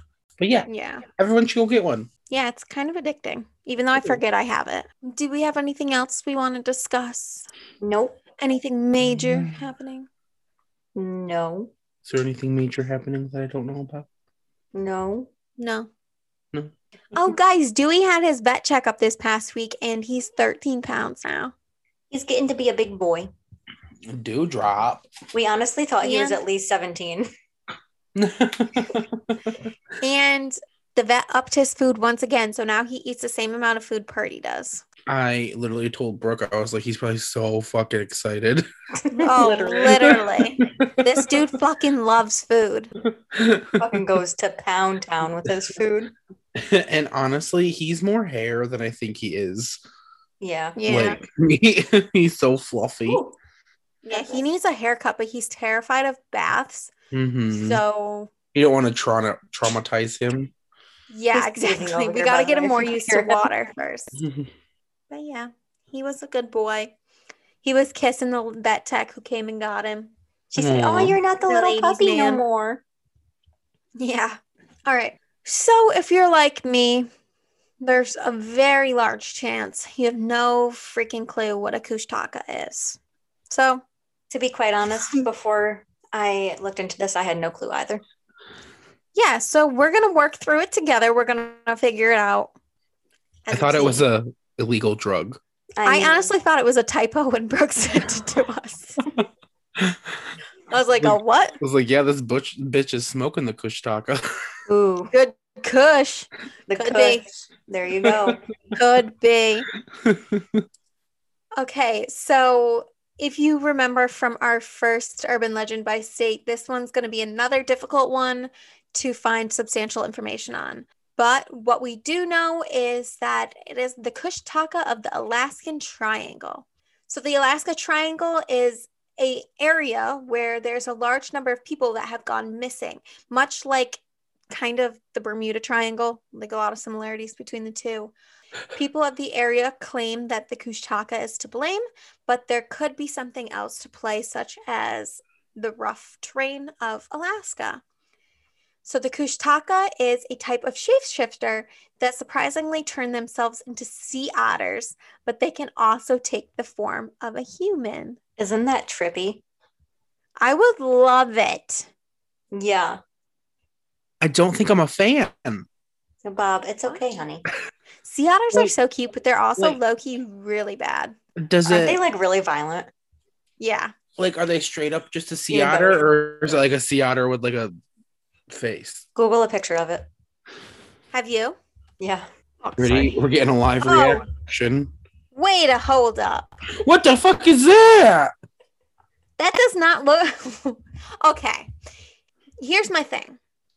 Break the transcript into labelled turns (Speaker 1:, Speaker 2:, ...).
Speaker 1: But yeah,
Speaker 2: Yeah.
Speaker 1: everyone should go get one.
Speaker 2: Yeah. It's kind of addicting, even though I
Speaker 1: Ooh.
Speaker 2: forget I have it. Do we have anything else we want to discuss?
Speaker 3: Nope.
Speaker 2: Anything major
Speaker 1: Mm.
Speaker 2: happening?
Speaker 3: No.
Speaker 1: Is there anything major happening that I don't know about?
Speaker 3: No.
Speaker 2: No.
Speaker 1: No.
Speaker 2: Oh, guys, Dewey had his vet checkup this past week and he's 13 pounds now.
Speaker 3: He's getting to be a big boy.
Speaker 1: Do drop.
Speaker 3: We honestly thought he was
Speaker 2: Yeah.
Speaker 3: at least 17.
Speaker 2: And the vet upped his food once again. So now he eats the same amount of food Purdy does.
Speaker 1: I literally told Brooke, I was like, he's probably so fucking excited.
Speaker 2: Oh, literally. this dude fucking loves food.
Speaker 3: Fucking goes to Pound Town with his food.
Speaker 1: and honestly, he's more hair than I think he is.
Speaker 3: Yeah.
Speaker 2: Yeah.
Speaker 1: Like, he- he's so fluffy.
Speaker 3: Ooh.
Speaker 2: yeah. He needs a haircut, but he's terrified of baths.
Speaker 1: Mhm.
Speaker 2: So,
Speaker 1: you don't want to tra- traumatize him.
Speaker 2: yeah,
Speaker 3: He's sneezing
Speaker 2: exactly.
Speaker 3: over
Speaker 2: We
Speaker 3: here,
Speaker 2: got to
Speaker 3: by the
Speaker 2: get him
Speaker 3: way,
Speaker 2: more
Speaker 3: if you
Speaker 2: used
Speaker 3: hear
Speaker 2: to
Speaker 3: him.
Speaker 2: water first.
Speaker 1: Mm-hmm.
Speaker 2: But yeah, he was a good boy. He was kissing the vet tech who came and got him.
Speaker 3: She said, Oh,
Speaker 1: Aw.
Speaker 3: you're not the
Speaker 2: The
Speaker 3: little
Speaker 2: ladies'
Speaker 3: puppy
Speaker 2: man.
Speaker 3: no more.
Speaker 2: Yeah. All right. So if you're like me, there's a very large chance you have no freaking clue what a kushtaka is. So
Speaker 3: To be quite honest, before I looked into this, I had no clue either.
Speaker 2: yeah, so we're gonna work through it together. We're gonna figure it out.
Speaker 1: I thought it was a illegal drug.
Speaker 2: I
Speaker 3: knew-
Speaker 2: honestly thought it was a typo when Brooke sent it to us. I was like,
Speaker 1: We-
Speaker 2: "Oh, what?
Speaker 1: I was like, yeah, this butch- bitch is smoking the kush taka.
Speaker 3: Ooh,
Speaker 2: Good kush.
Speaker 3: the
Speaker 2: Could
Speaker 3: could
Speaker 2: be.
Speaker 3: There you go.
Speaker 2: Could be." Okay, so if you remember from our first urban legend by state, this one's going to be another difficult one to find substantial information on. But what we do know is that it is the Kushtaka of the Alaskan Triangle. So the Alaska Triangle is a area where there's a large number of people that have gone missing, much like kind of the Bermuda Triangle, like a lot of similarities between the two. People of the area claim that the Kushtaka is to blame, but there could be something else to play, such as the rough terrain of Alaska. So, the Kushtaka is a type of shapeshifter that surprisingly turn themselves into sea otters, but they can also take the form of a human.
Speaker 3: Isn't that trippy?
Speaker 2: I would love it.
Speaker 3: Yeah.
Speaker 1: I don't think I'm a fan.
Speaker 3: Bob, it's okay, honey.
Speaker 2: Sea otters are
Speaker 1: Wait.
Speaker 2: so cute, but they're also
Speaker 1: Wait.
Speaker 2: low key really bad.
Speaker 1: Does
Speaker 3: Aren't
Speaker 1: it
Speaker 3: they
Speaker 1: like-,
Speaker 3: like really violent?
Speaker 2: Yeah.
Speaker 1: are they straight up just a sea
Speaker 3: Yeah,
Speaker 1: otter,
Speaker 3: but-
Speaker 1: or is it like a sea otter with like a face?
Speaker 3: Google a picture of it.
Speaker 2: Have you?
Speaker 3: Yeah.
Speaker 2: Oh,
Speaker 1: Ready?
Speaker 2: sorry.
Speaker 1: We're getting a live
Speaker 2: Oh.
Speaker 1: reaction.
Speaker 2: Wait a hold up.
Speaker 1: What the fuck is that?
Speaker 2: That does not look okay. Here's my thing.